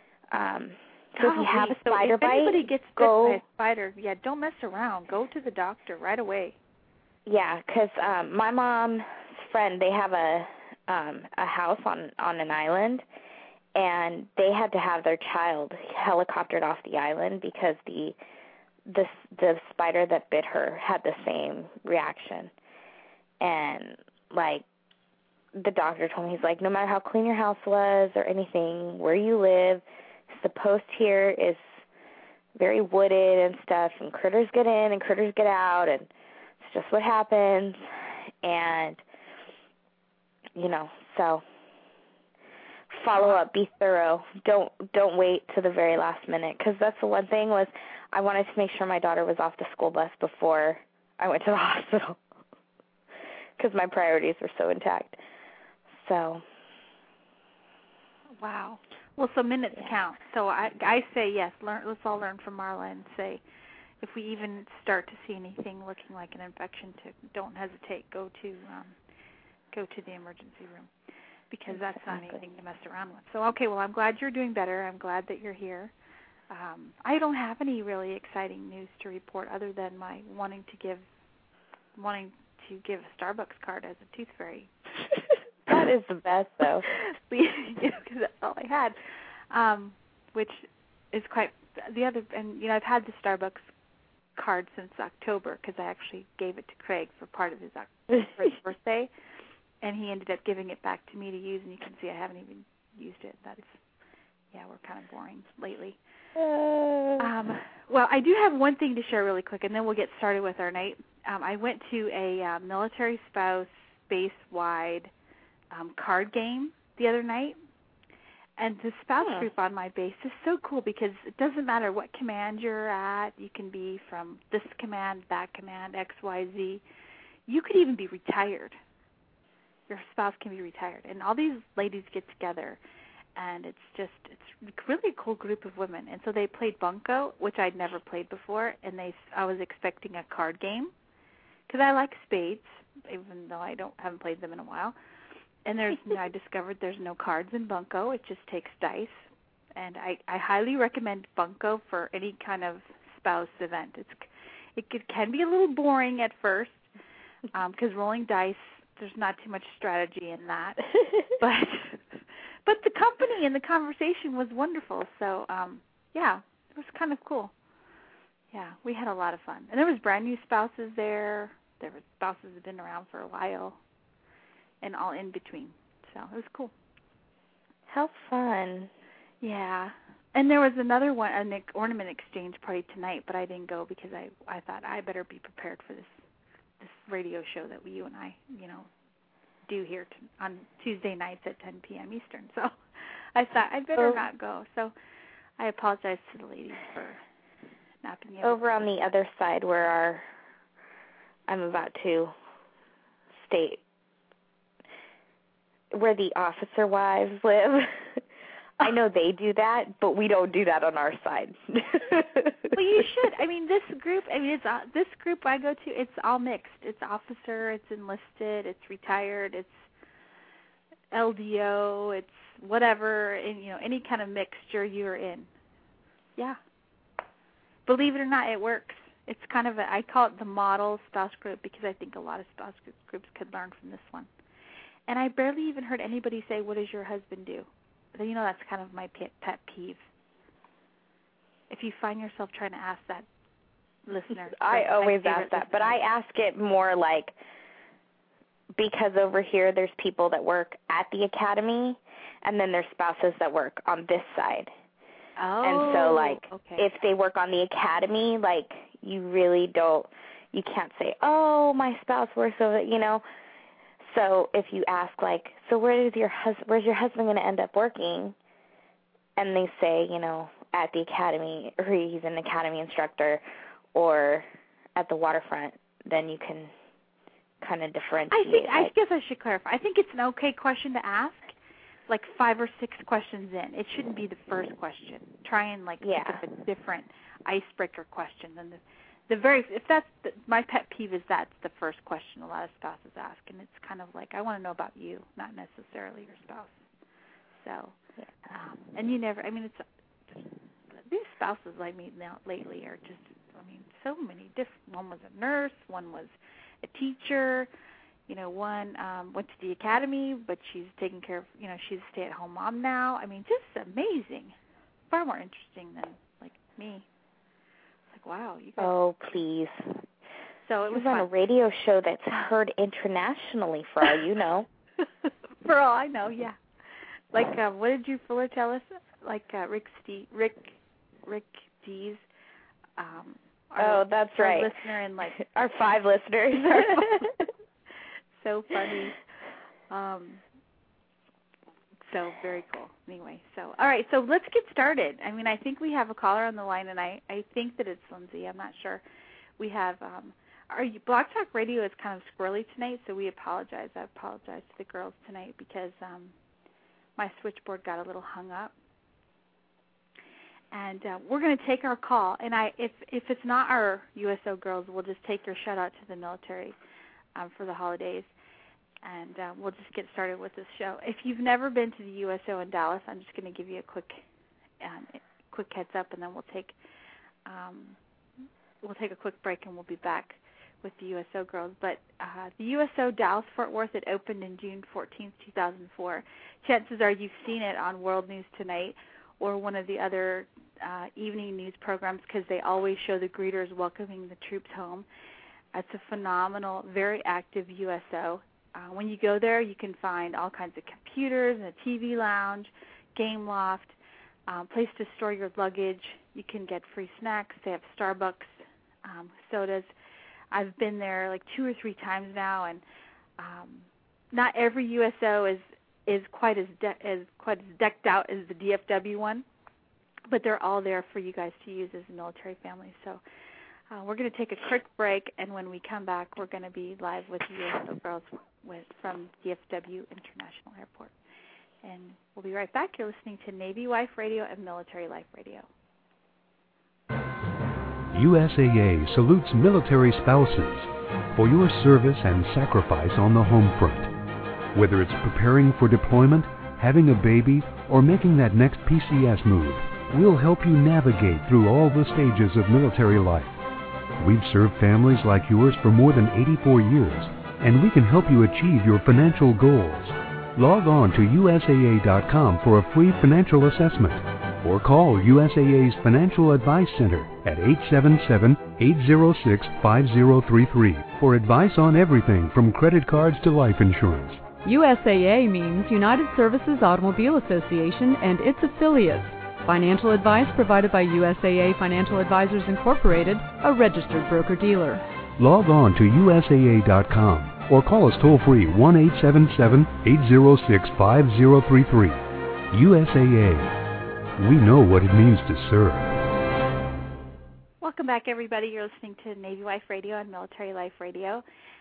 Um so if you have a spider so if anybody bite, gets bit go by a spider, yeah, don't mess around. Go to the doctor right away. Yeah, 'cause um my mom's friend, they have a um a house on on an island and they had to have their child helicoptered off the island because the the the spider that bit her had the same reaction. And like the doctor told me he's like no matter how clean your house was or anything, where you live, the post here is very wooded and stuff and critters get in and critters get out and it's just what happens. And you know so follow up be thorough. Don't don't wait to the very last minute because that's the one thing was i wanted to make sure my daughter was off the school bus before i went to the hospital because my priorities were so intact. So Wow. Well, so minutes Yeah. count. So I I say yes. Learn. Let's all learn from Marla and say, if we even start to see anything looking like an infection, to don't hesitate. Go to um, go to the emergency room because that's not anything to mess around with. So okay. Well, I'm glad you're doing better. I'm glad that you're here. Um, I don't have any really exciting news to report other than my wanting to give wanting to give a Starbucks card as a tooth fairy is the best though because that's all I had, um, which is quite the other. And you know, I've had the Starbucks card since October because I actually gave it to Craig for part of his for his birthday, and he ended up giving it back to me to use. And you can see I haven't even used it. That's yeah, we're kind of boring lately. Uh, Um, well, I do have one thing to share really quick, and then we'll get started with our night. Um, I went to a uh, military spouse base-wide um, card game the other night, and the spouse group on my base is so cool because it doesn't matter what command you're at. You can be from this command, that command, X, Y, Z. You could even be retired. Your spouse can be retired, and all these ladies get together and it's just it's really a cool group of women and so they played bunko which i'd never played before and they i was expecting a card game because i like spades even though i don't haven't played them in a while and there's i discovered there's no cards in bunko it just takes dice and I I highly recommend Bunko for any kind of spouse event. It's it can be a little boring at first because um, rolling dice there's not too much strategy in that, but but the company and the conversation was wonderful. So um yeah, it was kind of cool. Yeah, we had a lot of fun, and there was brand new spouses there. There were spouses that had been around for a while, and all in between. So it was cool. How fun! Yeah, and there was another one, an ornament exchange party tonight, but I didn't go because I I thought I better be prepared for this this radio show that we, you and I, you know, do here to, on Tuesday nights at 10 p.m. Eastern. So I thought I'd better oh. not go. So I apologize to the ladies for not being able. Over on the other side, where our I'm about to state where the officer wives live. I know they do that, but we don't do that on our side. well, you should. I mean, this group. I mean, it's uh, this group I go to. It's all mixed. It's officer. It's enlisted. It's retired. It's LDO. It's whatever. And you know, any kind of mixture you're in. Yeah. Believe it or not, it works. It's kind of a. I call it the model spouse group because I think a lot of spouse groups could learn from this one. And I barely even heard anybody say, "What does your husband do?" But you know that's kind of my pet, pet peeve. If you find yourself trying to ask that listener, I always ask that, but I ask it more like because over here there's people that work at the academy and then there's spouses that work on this side. Oh. And so oh, like okay. if they work on the academy, like you really don't you can't say, "Oh, my spouse works over," you know. So if you ask like, so where is your hus- where's your husband going to end up working? And they say, you know, at the academy, or he's an academy instructor, or at the waterfront, then you can kind of differentiate. I think I guess I should clarify. I think it's an okay question to ask, like five or six questions in. It shouldn't be the first question. Try and like yeah. think of a different icebreaker question than the the very if that's the, my pet peeve is that's the first question a lot of spouses ask, and it's kind of like I want to know about you, not necessarily your spouse. So, yeah. um, and you never. I mean, it's these spouses I meet now lately are just. I mean, so many different. One was a nurse, one was a teacher. You know, one um, went to the academy, but she's taking care of. You know, she's a stay-at-home mom now. I mean, just amazing. Far more interesting than like me like, wow, you guys. Oh, please. So it was on a radio show that's heard internationally, for all you know. for all I know, yeah. Like, uh, what did you Fuller tell us? Like uh, Rick Ste- Rick Rick Dees. Um, our, oh, that's our right. Listener and like our five listeners. so funny. Um, so very cool. Anyway, so all right, so let's get started. I mean, I think we have a caller on the line, and I I think that it's Lindsay. I'm not sure. We have um, our Blog Talk Radio is kind of squirrely tonight, so we apologize. I apologize to the girls tonight because um, my switchboard got a little hung up. And uh, we're going to take our call, and I if if it's not our USO girls, we'll just take your shout out to the military um, for the holidays and uh, we'll just get started with this show. If you've never been to the USO in Dallas, I'm just going to give you a quick, um, quick heads up, and then we'll take, um, we'll take a quick break, and we'll be back with the USO girls. But uh, the USO Dallas Fort Worth it opened in June 14th, 2004. Chances are you've seen it on World News Tonight or one of the other uh, evening news programs because they always show the greeters welcoming the troops home. It's a phenomenal, very active USO uh, when you go there, you can find all kinds of computers and a TV lounge, game loft, um, place to store your luggage. You can get free snacks. They have Starbucks, um, sodas. I've been there like two or three times now, and um, not every USO is is quite as de- as quite as decked out as the DFW one, but they're all there for you guys to use as a military family. So uh, we're going to take a quick break, and when we come back, we're going to be live with USO Girls with, from DFW International Airport. And we'll be right back. You're listening to Navy Wife Radio and Military Life Radio. USAA salutes military spouses for your service and sacrifice on the home front. Whether it's preparing for deployment, having a baby, or making that next PCS move, we'll help you navigate through all the stages of military life. We've served families like yours for more than 84 years, and we can help you achieve your financial goals. Log on to USAA.com for a free financial assessment or call USAA's Financial Advice Center at 877-806-5033 for advice on everything from credit cards to life insurance. USAA means United Services Automobile Association and its affiliates. Financial advice provided by USAA Financial Advisors Incorporated, a registered broker dealer. Log on to USAA.com or call us toll free 1 877 806 5033. USAA. We know what it means to serve. Welcome back, everybody. You're listening to Navy Wife Radio and Military Life Radio.